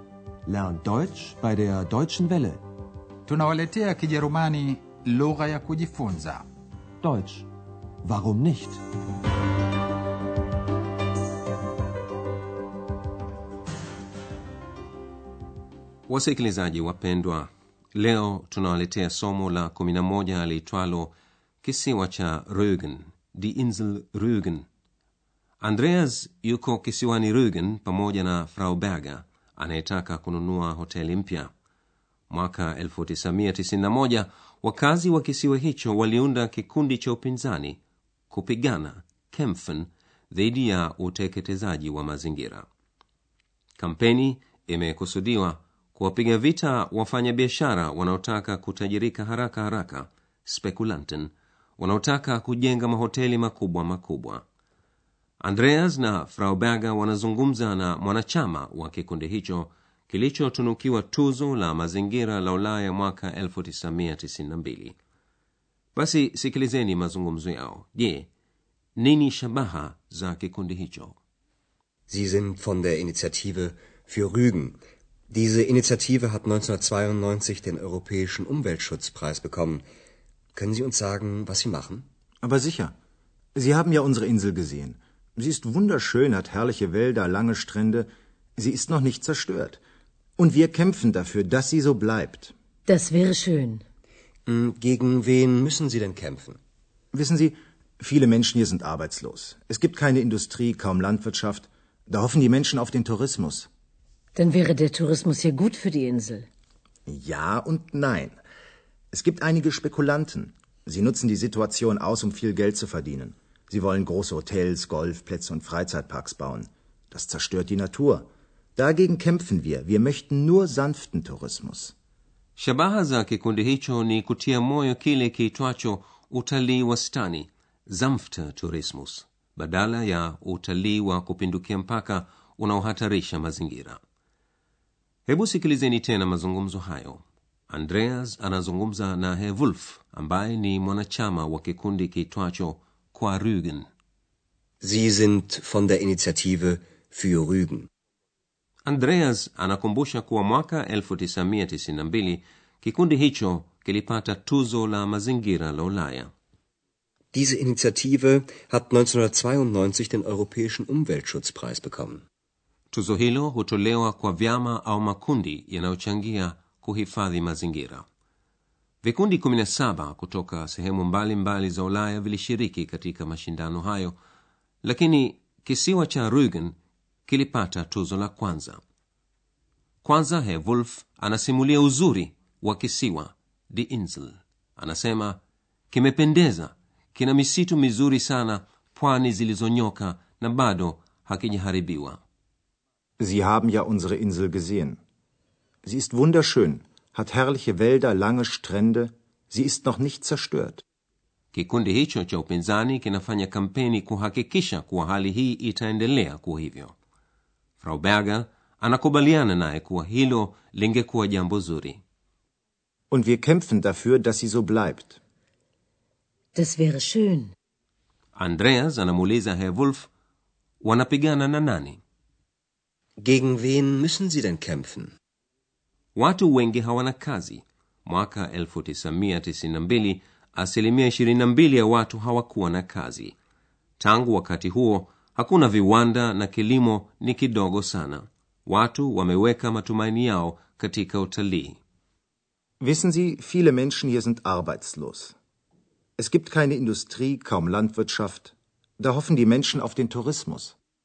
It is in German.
Lern Deutsch bei der Deutschen Welle. tunawaletea kijerumani lugha ya kujifunza Deutsch. Warum nicht? wasikilizaji wapendwa leo tunawaletea somo la 11 liitwalo kisiwa cha rugen die insel rögen andreas yuko kisiwani Rugen pamoja na frau berger anayetaka kununua hoteli mpya. Mwaka 1991 wakazi wa kisiwa hicho waliunda kikundi cha upinzani kupigana kempfen dhidi ya uteketezaji wa mazingira. Kampeni imekusudiwa kuwapiga vita wafanyabiashara wanaotaka kutajirika haraka haraka spekulanten wanaotaka kujenga mahoteli makubwa makubwa andreas na frau berger wanazungumza na mwanachama wa kikundi hicho kilichotunukiwa tuzo la mazingira la ulaya mwaka 1992 basi sikilizeni mazungumzo yao je nini shabaha za kikundi hicho Sie sind von der Initiative für Rügen. Diese Initiative hat 1992 den Europäischen Umweltschutzpreis bekommen. Können Sie uns sagen, was Sie machen? Aber sicher. Sie haben ja unsere Insel gesehen. Sie ist wunderschön, hat herrliche Wälder, lange Strände. Sie ist noch nicht zerstört. Und wir kämpfen dafür, dass sie so bleibt. Das wäre schön. Hm, Gegen wen müssen Sie denn kämpfen? Wissen Sie, viele Menschen hier sind arbeitslos. Es gibt keine Industrie, kaum Landwirtschaft. Da hoffen die Menschen auf den Tourismus. Dann wäre der Tourismus ja gut für die Insel. Ja und nein. Es gibt einige Spekulanten. Sie nutzen die Situation aus, um viel Geld zu verdienen. Sie wollen große Hotels, Golfplätze und Freizeitparks bauen. Das zerstört die Natur. Dagegen kämpfen wir. Wir möchten nur sanften Tourismus. shabaha za kikundi hicho ni kutia moyo kile kiitwacho utalii wastani zamfte tourismus badala ya utalii wa kupindukia mpaka unaohatarisha mazingira hebu sikilizeni tena mazungumzo hayo andreas anazungumza na herr wolf ambaye ni mwanachama wa kikundi kiitwacho rügen Sie sind von der Initiative für Rügen. andreas anakumbusha kuwa mwaka 1992 kikundi hicho kilipata tuzo la mazingira la ulaya Diese Initiative hat 1992 den Europäischen Umweltschutzpreis bekommen. tuzo hilo hutolewa kwa vyama au makundi yanayochangia kuhifadhi mazingira vikundi 17 kutoka sehemu mbalimbali mbali za ulaya vilishiriki katika mashindano hayo lakini kisiwa cha Rugen kilipata tuzo la kwanza. Kwanza herr wolf anasimulia uzuri wa kisiwa die insel. Anasema kimependeza kina misitu mizuri sana pwani zilizonyoka na bado hakijaharibiwa. Sie haben ja unsere Insel gesehen. Sie ist wunderschön, hat herrliche Wälder, lange Strände. Sie ist noch nicht zerstört. kikundi hicho cha upinzani kinafanya kampeni kuhakikisha kuwa hali hii itaendelea kuwa hivyo frau berger anakubaliana naye kuwa hilo lingekuwa jambo zuri Und wir kämpfen dafür, dass sie so bleibt. Das wäre schön. andreas anamuuliza herr wolf wanapigana na nani Gegen wen müssen Sie denn kämpfen? Watu wengi hawana kazi mwaka 1992 asilimia 22 ya watu hawakuwa na kazi tangu wakati huo hakuna viwanda na kilimo ni kidogo sana watu wameweka matumaini yao katika utalii Wissen Sie, viele Menschen hier sind arbeitslos. Es gibt keine Industrie, kaum Landwirtschaft. Da hoffen die Menschen auf den Tourismus.